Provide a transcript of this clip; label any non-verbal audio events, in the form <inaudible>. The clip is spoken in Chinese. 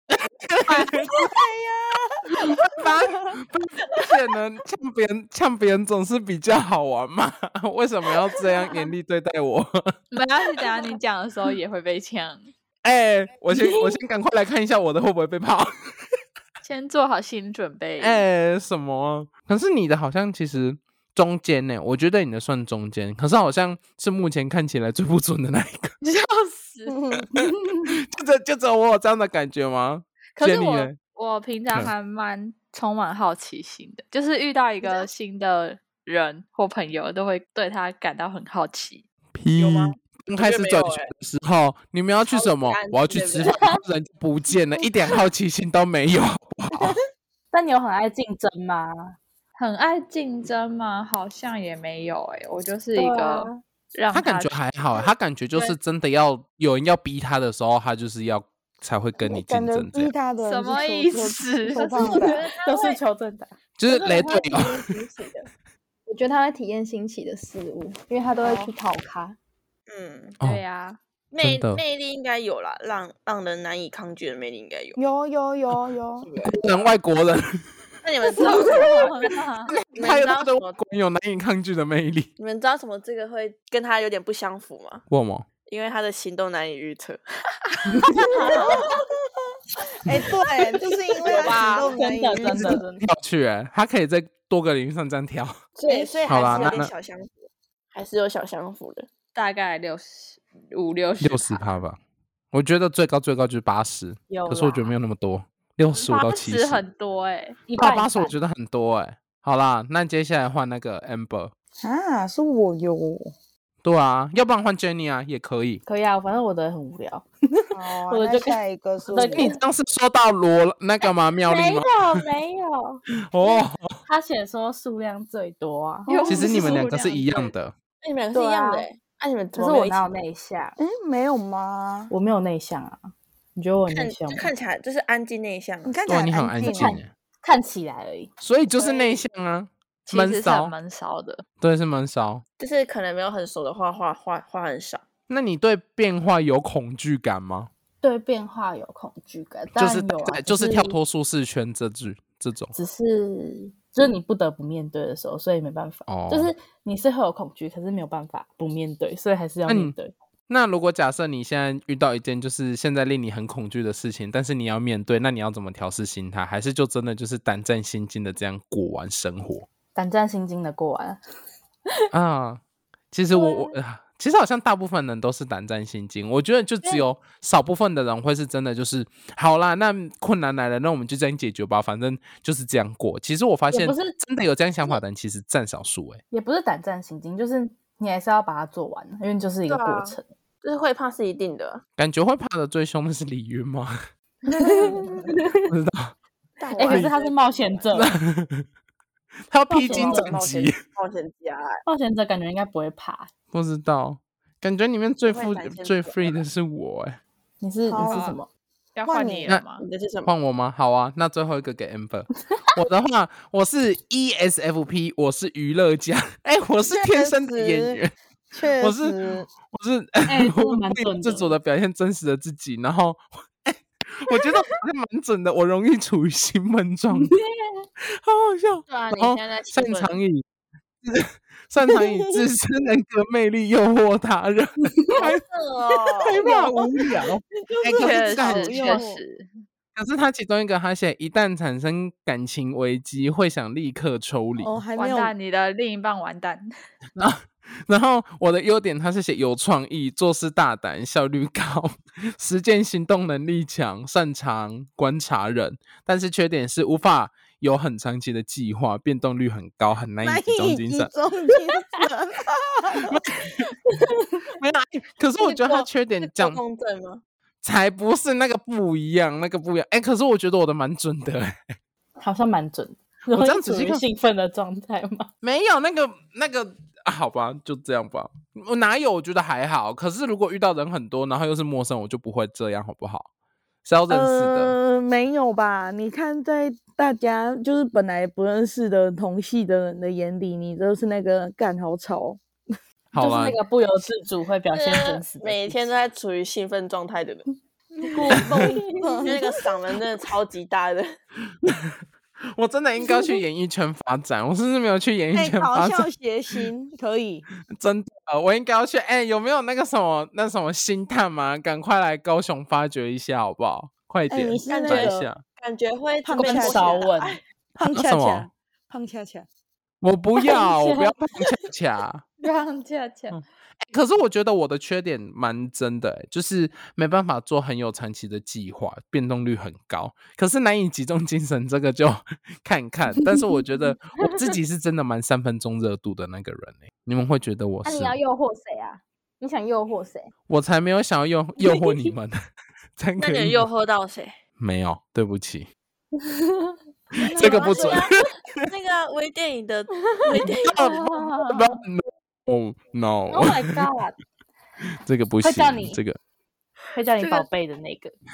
发显然呛别人，呛别人总是比较好玩嘛， <laughs> 为什么要这样严厉对待我？ <laughs> 没关系，等下你讲的时候也会被呛。哎、我 <laughs> 先我先赶快来看一下我的会不会被泡。 <laughs> 先做好心理准备。哎、什么？可是你的好像其实中间呢、我觉得你的算中间，可是好像是目前看起来最不准的那一个，笑死！嗯嗯 <laughs> 就这就只有我有这样的感觉吗？可是 Jenny 我呢我平常嗯还蛮充满好奇心的，就是遇到一啊个新的人或朋友，都会对他感到很好奇。屁有吗！刚开始没转有学欸的时候，你们要去超什么干？我要净去对吃不饭，然后人就不见了，一点好奇心都没 <laughs> 有。但你有很爱竞争吗？很爱嗯竞争吗？好像也没有诶、我就是一对啊个让他感觉去还好欸，他感觉就是真的要有人要逼他的时候，他就是要才会跟你竞感觉争这逼样。他的人什是么求意救思求可是棒我觉的得他都会是求正的。就是可是雷他队会友体，验新奇的。我觉得他会体验新奇的事物，因为他都会哦去考咖。嗯，哦 <laughs> 对呀、魅的魅力应该有啦，让让人难以抗拒的魅力应该有。有有有有， <laughs> 人外国人，那你们 <laughs> 知道什么？ <laughs> 你们他有知他道的什外么？国人有难以抗拒的魅力。你们知道什么？这个会跟他有点不相符吗？问我。因为他的行动难以预 <laughs> 测。哎，对，就是因为他行动难以真预的真的测真的，跳去、欸，他可以在多个领域上这样跳。所 <laughs> 以所以好啦还是有那点那小相符，还是有小相符的。 <laughs> 大概六十五六十六十啊趴吧，我觉得最高最高就是八十，有可是我觉得啦没有那么多，六十五到七十很多诶、一到半八十我半觉得很欸多哎、好啦，那接下来换那个 Amber，啊，是我有，对对啊，要不然换 Jenny 啊也可以。可以啊，反正我的很无聊。好啊，我的那就跟下一个是我的我跟你当时说到罗那个吗？妙丽没吗？有没有， <laughs> <laughs> 哦，他写说数量最多啊，又其实你们两个是一样的，的，那你们两个是一对样的啊欸，那你们怎可么是没有我一起哪有内向？嗯，没有吗？我没有内向啊。你觉得我很内看向就吗？看起来就是安静内向啊，你看起对来啊，你很安静静哦，耶，看起来而已。所以就是内向啊，其闷实是骚很闷骚的。对，是闷骚。就是可能没有很熟的话，话话话很少。那你对变化有恐惧感吗？对变化有恐惧感，当就然是有啊，在只就是跳脱，舒适圈这句这种只是就是你不得不面对的时候，所以没办法。哦。就是你是会有恐惧，可是没有办法不面对，所以还是要那你面对。那如果假设你现在遇到一件就是现在令你很恐惧的事情，但是你要面对，那你要怎么调试心态？还是就真的就是胆战心惊的这样过完生活胆战心惊的过完，啊？其实我我、啊其实好像大部分人都是胆战心惊，我觉得就只有少部分的人会是真的就是好啦，那困难来了，那我们就这样解决吧，反正就是这样过。其实我发也现不是真的有这样想法的人，其实占少数哎、也不是胆战心惊，就是你还是要把它做完，因为就是一个对啊过程。就是会怕是一定 <laughs> 的，感觉会怕的最凶的是李云吗？ <laughs> <laughs> 但我哎、可还是他是冒险者，他要冒披险荆者斩冒险棘。冒险家欸，冒险者感觉应该不会怕。不知道，感觉里面最会富展现最出来 free 的是我哎、你是、好你啊是什么？要换换你你了那吗？你的是什么？换我吗？好啊，那最后一个给 Amber。我的话，我是 E ESFP，我是娱乐家，哎、我是天生的演员，确我 <laughs> 是实，我是，哎 <laughs> 真的我蛮不由准自的主的表现真实的自己，然后。哎我觉得我还蛮准的，我容易处于兴奋状态， <laughs> 好好笑。对啊，你然后现在在擅兴奋长以擅长以自身人格魅力诱惑他人， <laughs> 好 <laughs> 色哦害怕无聊。哎、可确是这个很实，奇确实，可是他其中一个，他写一旦产生感情危机，会想立刻抽离。哦，还没完有蛋，你的另一半 <laughs> 完蛋。然后我的优点，他是写有创意、做事大胆、效率高、 <laughs> 实践行动能力强、擅长观察人。但是缺点是无法有很长期的计划，变动率很高，很难难以集中以精集 <laughs> 神。中精 <laughs> 神。没有啊，可是我觉得他缺点讲做公正吗？才不是那个不一样，那个不一样。哎，可是我觉得我的蛮准的、哎好像蛮准的。我这样然后仔细处于看兴奋的状态吗？没有那个那个、啊，好吧，就这样吧。我哪有？我觉得还好。可是如果遇到人很多，然后又是陌生，我就不会这样，好不好？是要认识的。呃，没有吧？你看，在大家就是本来不认识的同系的人的眼里，你都是那个干好吵。好啊就啦是那，个不由自主会表现真实的自己。啊每天都在处于兴奋状态的 <laughs> 人，过动，那个嗓门真的超级大的，我真的应该 <laughs> 去演艺圈发展。我甚至没有去演艺圈发哎搞展，笑谐星可以，真的，我应该要去。哎、有没有那个什么那什么星探嘛？赶快来高雄发掘一下，好不好？快哎、点，你是感那来一个下。感觉会胖被恰剥恰少削问，哎 <laughs> 胖啊恰什么恰，胖恰恰，我 <laughs> 不要，我不要下碰恰恰。让恰恰 <laughs> 可是我觉得我的缺点蛮真的欸、就是没办法做很有长期的计划，变动率很高。可是难以集中精神，这个就 <laughs> 看看。但是我觉得 <laughs> 我自己是真的蛮三分钟热度的那个人、欸、你们会觉得我那、是哦你吗？要诱惑谁啊？你想诱惑谁？我才没有想要 <laughs> 诱诱惑你们，真那可你以诱吗惑到谁？没有，对不起， <laughs> 那这个个不那准个啊。那个啊微电影 <laughs> 的微电影，啊不要 no Oh no， my god！ <laughs> 这个不会行叫你，这个会叫你这个宝贝的那个，